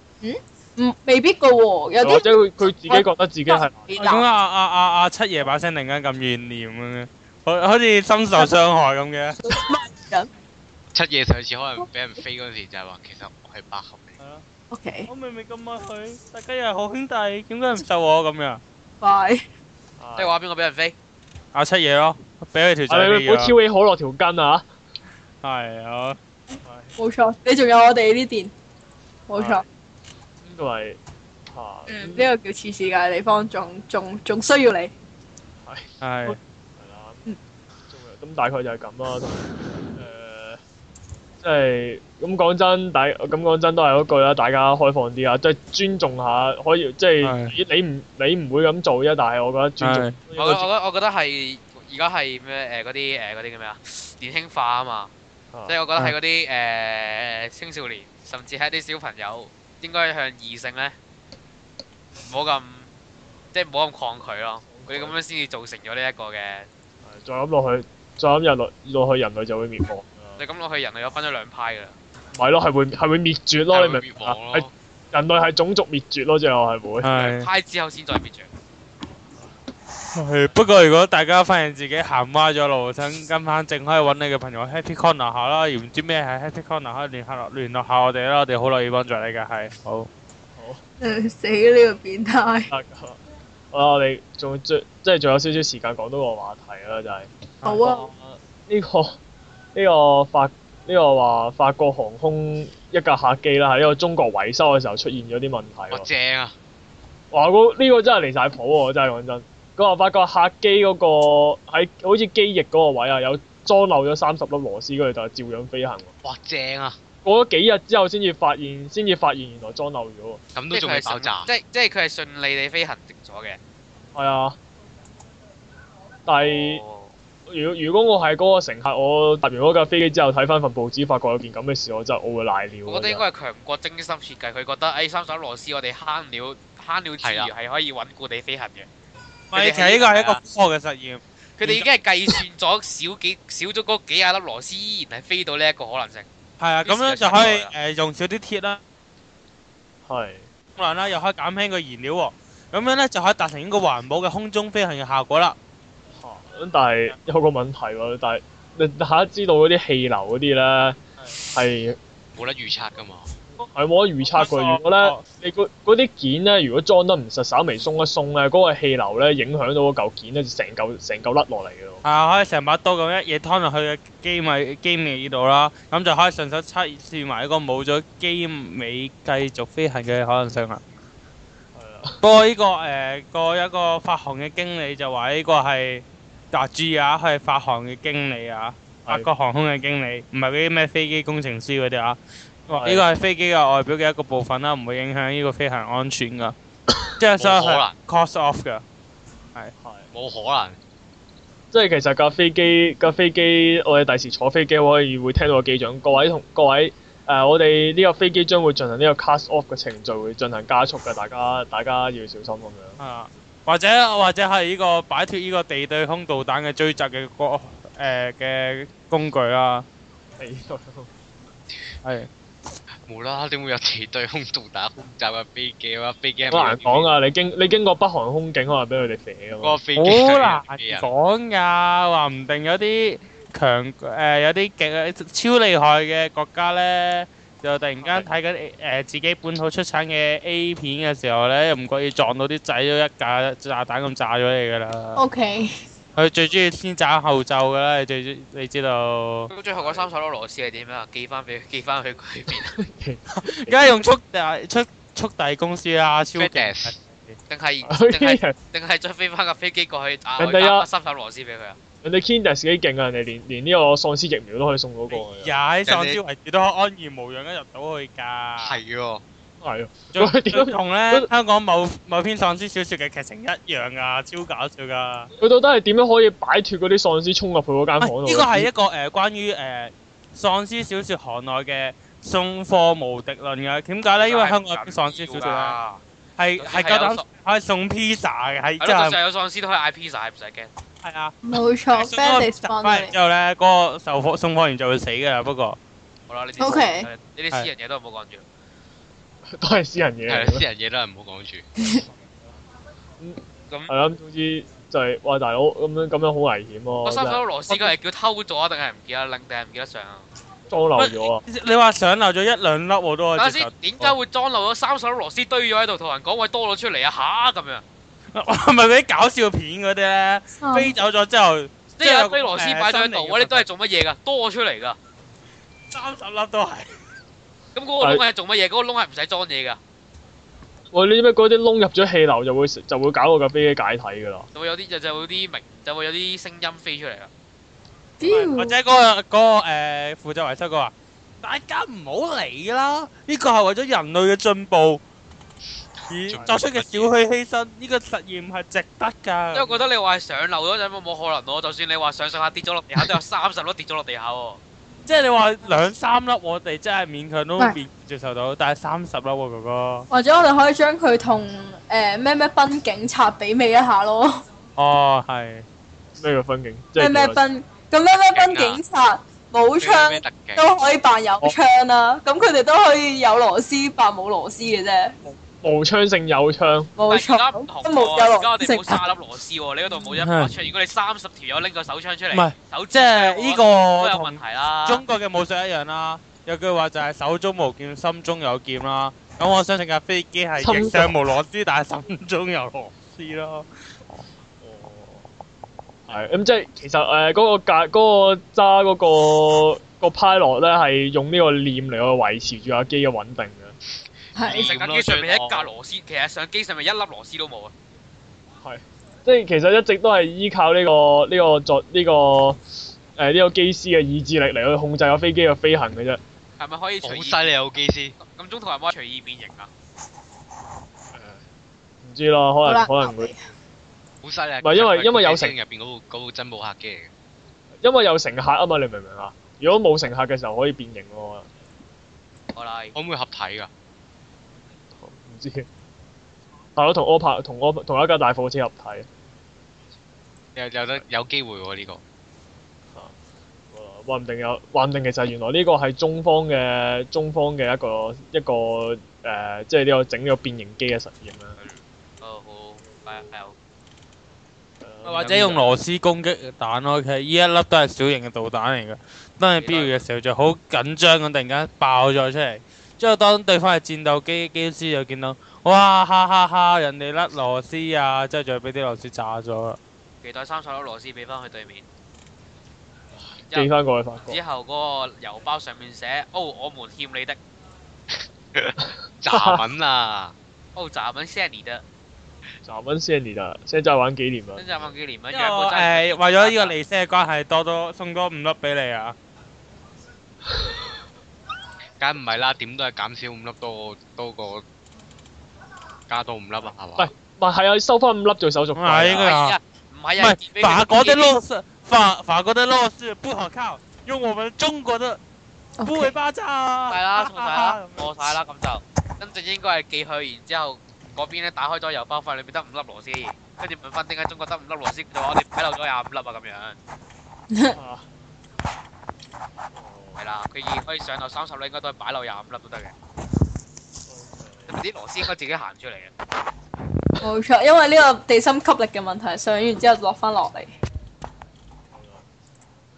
唔嗯未必噶喎，有或啲者佢佢自己覺得自己係係咁啦啊啊啊啊！七爺把聲突然間咁怨念咁樣，好好似深受傷害咁嘅。啊七夜上次可能俾人飛嗰陣時就係話，其實我係百合嚟。 ，OK， 我明明咁愛佢，大家又係好兄弟，點解唔受我咁樣？拜。即係話邊個俾人飛？阿七爺咯，俾佢條啊！仔你唔好飛挑咗。起可樂條筋啊！係啊，冇錯，你仲有我哋呢邊，冇錯，啊呢度係啊嚇嗯呢個叫次世界嘅地方，仲仲仲需要你。係。係啦，嗯咁大概就係咁啦。同埋誒，即係咁講真，大咁講真都係嗰句啦，大家開放啲啊，即係尊重下，可以即係你你唔你唔會咁做啫，但係我覺得尊重係我我覺得我覺得係而家係咩誒嗰啲誒嗰啲叫咩啊？年輕化啊嘛，啊即係我覺得係嗰啲誒青少年，甚至係一啲小朋友，應該向異性咧唔好咁即係唔好咁抗拒咯。佢哋咁樣先至造成咗呢一個嘅，再咁落去，再咁入落落去，人類就會滅亡㗎。你咁落去人類有分咗兩派㗎啦。唔係咯，係會係會滅絕咯，係你明會唔明滅啊？亡係咯。人類係種族滅絕咯，最後係會。係。派之後先再滅絕。係，不過如果大家發現自己行歪咗路，想跟翻正，可以揾你嘅朋友 Happy Corner 下啦，而唔知咩係 Happy Corner，可以聯絡聯絡下我哋啦，我哋好樂意幫助你嘅，係好。嗯死呢個變態！得㗎好啦，啊我哋仲最即係仲有少少時間講到個話題啦，就係、好啊，呢、個呢、個法呢、個話法國航空一架客機啦，喺呢個中國維修嘅時候出現咗啲問題哇喎。正啊！哇！嗰呢、個真係離晒譜喎，真係講真。佢話發覺客機嗰、個喺好似機翼嗰個位啊，有裝漏咗三十粒螺絲，跟住就照樣飛行喎。哇正啊！過咗幾日之後，先至發現，先至發現原來裝漏咗喎。咁即都係仲佢係未順爆炸即。係即係佢係順利地飛行直咗嘅。係啊，但係哦如果如果我係嗰個乘客，我搭完嗰架飛機之後睇翻份報紙，發覺有件咁嘅事，我真係我會賴尿。我覺得應該係強國精心設計，佢覺得哎誒三手螺絲我哋慳料慳料之係啦餘係可以穩固地飛行嘅。唔係，其實呢個啊係一個科學嘅實驗，佢哋已經係計算咗少幾少咗嗰幾廿粒螺絲，依然係飛到呢一個可能性。係啊，咁樣就可以誒用少啲鐵啦、係。咁樣啦，又可以減輕個燃料喎，咁樣咧就可以達成呢個環保嘅空中飛行嘅效果啦。嚇咁但係有個問題喎，但係你大家知道嗰啲氣流嗰啲咧係冇得預測㗎嘛。係冇得預測嘅。如果咧你嗰嗰啲件咧，如果裝得唔實，稍微鬆一鬆咧，嗰、個氣流咧影響到嗰嚿件咧，就成嚿成嚿甩落嚟嘅咯。係啊，可以成把刀咁一嘢劏落去嘅機尾機尾呢度啦，咁就可以順手測試埋一個冇咗機尾繼續飛行嘅可能性啦。係啊，不過呢、個誒、呃個一個發行嘅經理就話呢個係達 G 啊，係發行嘅經理啊，法國航空嘅經理，唔係嗰啲咩飛機工程師嗰啲啊。話係呢個係飛機嘅外表嘅一個部分啦，唔會影響呢個飛行安全噶。即係所有係冇 cost off 噶。係冇可能。即係其實架飛機架飛機，我哋第時坐飛機可以會聽到個機長，各位同各位誒、呃我哋呢個飛機將會進行呢個 cast off 嘅程序，會進行加速嘅，大家大家要小心咁樣。啊，或者或者係呢個擺脱呢個地對空導彈嘅追襲嘅個誒嘅工具啦。係係無啦啦點會有地對空導彈空襲嘅飛機啊？飛機係咪好難講啊！你經你經過北韓空警，可能俾佢哋射嗰㗎個嘛。飛機啊係好難咪飛人講噶，話唔定有啲強誒、有啲勁超厲害嘅國家咧，就突然間睇緊誒自己本土出產嘅 A 片嘅時候咧，又唔覺意撞到啲仔都一架炸彈咁炸咗你噶啦。 O K，佢最中意先斬後奏噶啦，你最中你知道，咁最後嗰三首螺絲係點啊？寄翻俾寄翻去佢 邊，啊梗係用速遞速速遞公司啦，超勁 FedEx 定係定係人定係再飛翻架飛機過去打人哋啊打三首螺絲俾佢啊？哋 Kindes 幾勁啊！人哋連連呢個喪屍疫苗都可以送到 過去啊。呀！喺喪人屍圍住都安然無恙咁入到去㗎。啊係喎，係啊，最喂點解最同咧香港某某篇喪屍小説嘅劇情一樣噶，超搞笑噶。佢到底係點樣可以擺脱嗰啲喪屍衝入去嗰間喂房度呢？呢個係一個誒、呃、關於誒、呃、喪屍小説行內嘅送貨無敵論嘅。點解咧？因為香港有啲喪屍小説咧㗎。係係夠膽可以送 pizza 嘅，係係真咯，就係算有喪屍都可以嗌 pizza，係唔使驚。係啊。嗯冇錯送咗個 Bandits pizza 翻嚟之後咧，嗰、個售貨送貨員就會死㗎啦。不過好啦，呢啲 OK 呢啲私人嘢都唔好講住。 都係私人嘢嚟係嘅私人嘢都係唔好講住。咁係啦，咁總之就係、哇大佬咁樣咁樣好危險咯、我三真係首螺絲佢係叫偷咗啊，定係唔記得拎，定係唔記得上啊？裝漏咗啊！你話上漏咗一兩粒我都等可以下接先受。，點 解會裝漏咗三首螺絲堆咗喺度，同人講喂多咗出嚟啊嚇咁樣？係咪嗰啲搞笑片嗰啲咧？啊飛走咗之後。即係有一堆螺絲擺咗喺度，喂你都係做乜嘢㗎？多咗出嚟㗎。三十粒都係。咁嗰個窿係做乜嘢？嗰個窿係唔使裝嘢㗎，喂，你知唔知嗰啲窿入咗氣流就會就會搞到架飛機解體㗎啦？就會有啲就就會有啲明就會有啲聲音飛出嚟啦。或者嗰、個嗰、個誒、呃、負責維修嗰個話：大家唔好嚟啦，呢個係為咗人類嘅進步而作出嘅小許犧牲，呢、個實驗係值得㗎。因為我覺得你話係上樓嗰陣冇冇可能咯，就算你話上上下跌咗落地下，都有三十粒跌咗落地下喎。即係你話兩三粒，我哋真係勉強都唔係勉接受到，但係三十粒喎哥哥。或者我哋可以將佢同誒咩咩賓警察媲美一下咯，哦，係。咩叫分警？即咩係咩叫做賓咁咩咩賓警啊察冇槍咩特技？都可以扮有槍哦啦，咁佢哋都可以有螺絲扮冇螺絲嘅啫，無槍勝有槍，冇但係而家錯唔，同都冇喎，有而家螺我哋冇絲。三粒螺絲喎，你嗰度冇一把槍。如果你三十條友拎個手槍出嚟，唔係手即係呢個都有同問題啦。中國嘅武術一樣啦，有句話就係手中無劍，心中有劍啦。咁我相信架飛機係翼上無螺絲，但係心中有螺絲咯。哦係咁即係其實誒嗰、個架嗰、個揸嗰、個、個 pilot 咧係用呢個念嚟去維持住架機嘅穩定嘅。係成架機上面一架螺絲，其實上機上面一粒螺絲都冇啊。即係其實一直都係依靠呢、個呢、個作呢、個誒呢、個機師嘅意志力嚟去控制個飛機嘅飛行嘅啫。係咪可以好隨意？犀利啊！有機師，咁中途係咪可以隨意變形啊？唔知啦，可好啦能可能會。好犀利啊。唔係因為因為有成成入邊嗰部嗰部真冇客機嚟嘅。因為有乘客啊嘛，你明唔明啊？如果冇乘客嘅時候可以變形咯，我哋可唔可以合體㗎？唔知。大佬同柯柏同柯同一架大貨車合體，有有得有機會喎呢 個。話唔定有話唔定其實原來呢個係中方嘅中方嘅一個一個誒、呃即係呢個整呢個變形機嘅實驗啊啦。哦好，加油！呃或者用螺絲攻擊彈咯，其實呢一粒都係小型嘅導彈嚟嘅。當你必要嘅時候就好緊張咁，突然間爆咗出嚟。之後當對方係戰鬥機機師就見到，哇哈哈哈！人哋甩螺絲啊，之後就俾啲螺絲炸咗啦。期待三十粒螺絲俾翻佢對面。寄翻過去法國之。後嗰個郵包上面寫：哦，我們欠你的。炸文啊！啊哦，咱們是你的。咋温 Sandy 啦，現在玩幾年啦？真係問幾年啊？因因為我誒為咗呢個利息嘅關係，多多送多五粒俾你啊！梗唔係啦，點都係減少五粒多過多過加多五粒啊，係喂嘛？唔係係啊，收翻五粒做手續費啊。係呢個啊，唔係唔啊，係，法國的弱勢，法法國的弱勢不可靠，用我們中國的不會巴渣啊！係啦，錯晒啦，錯晒啦，咁就真正應該係寄去，然之後嗰邊咧打開咗郵包，發現裏邊得五粒螺絲，跟住問翻點解中國得五粒螺絲，就話我哋睇漏咗廿五粒啊啊咁樣，係啦，佢而可以上到三十粒，應該都係擺漏廿五粒都得嘅，啲螺絲應該自己行出嚟嘅，冇錯，因為呢個地心吸力嘅問題，上完之後落翻落嚟。